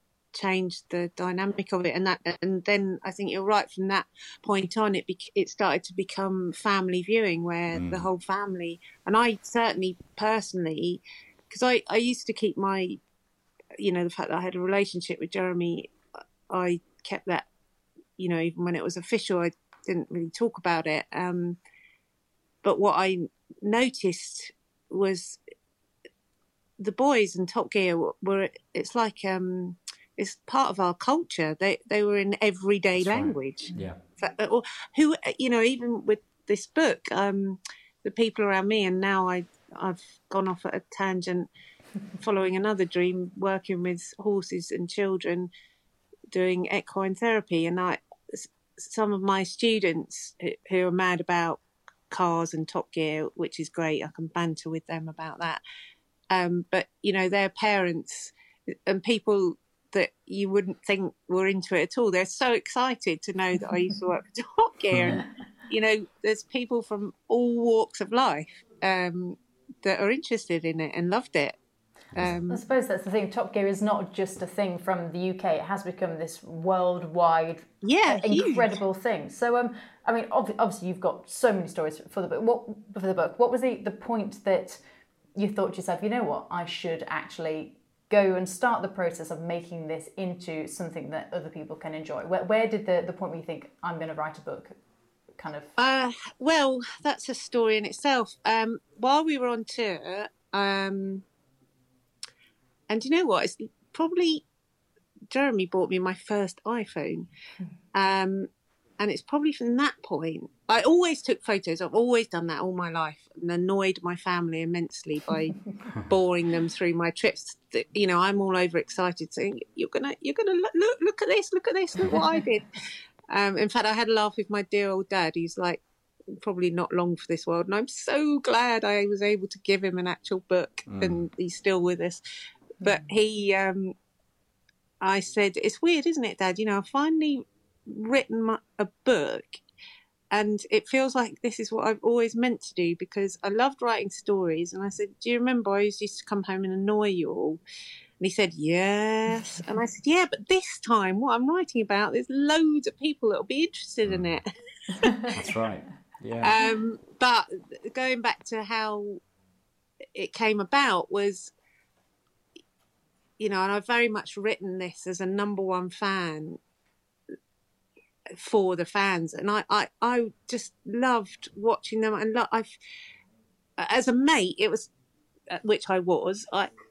changed the dynamic of it, and that and then I think you're right. From that point on, it bec it started to become family viewing, where the whole family and I certainly personally, because I I used to keep my, you know, the fact that I had a relationship with Jeremy, I kept that, you know, even when it was official, I didn't really talk about it. Um, but what I noticed was the boys in Top Gear were, were it's like um it's part of our culture. They they were in everyday That's right. language. Yeah. Fa- Or who you know even with this book, um, the people around me, and now I I've gone off at a tangent, following another dream, working with horses and children, doing equine therapy, and I some of my students who- who are mad about cars and Top Gear, which is great. I can banter with them about that. Um, but you know, their parents and people that you wouldn't think were into it at all. They're so excited to know that I used to work for Top Gear. And, you know, there's people from all walks of life um, that are interested in it and loved it. Um, I suppose that's the thing. Top Gear is not just a thing from the UK. It has become this worldwide, Yeah, huge. incredible thing. So, um, I mean, ob- obviously, you've got so many stories for the book. What for the book? What was the the point that you thought to yourself, you know what, I should actually go and start the process of making this into something that other people can enjoy? Where, where did the the point where you think I'm going to write a book, kind of? Uh, well, that's a story in itself. Um, while we were on tour, um, and you know what? It's probably Jeremy bought me my first iPhone, um, and it's probably from that point. I always took photos. I've always done that all my life, and annoyed my family immensely by boring them through my trips. You know, I'm all over excited, saying, "You're gonna, you're gonna look, look, look at this, look at this, look what I did." Um, in fact, I had a laugh with my dear old dad. He's like, probably not long for this world, and I'm so glad I was able to give him an actual book, and he's still with us. But he, um, I said, "It's weird, isn't it, Dad? You know, I've finally written my, a book." And it feels like this is what I've always meant to do because I loved writing stories. And I said, Do you remember I used to come home and annoy you all? And he said, Yes. And I said, Yeah, but this time, what I'm writing about, there's loads of people that will be interested in it. That's right. Yeah. Um, but going back to how it came about was, you know, and I've very much written this as a number one fan for the fans, and I, I, I just loved watching them, and lo- I've, as a mate, it was, uh, which I was, I,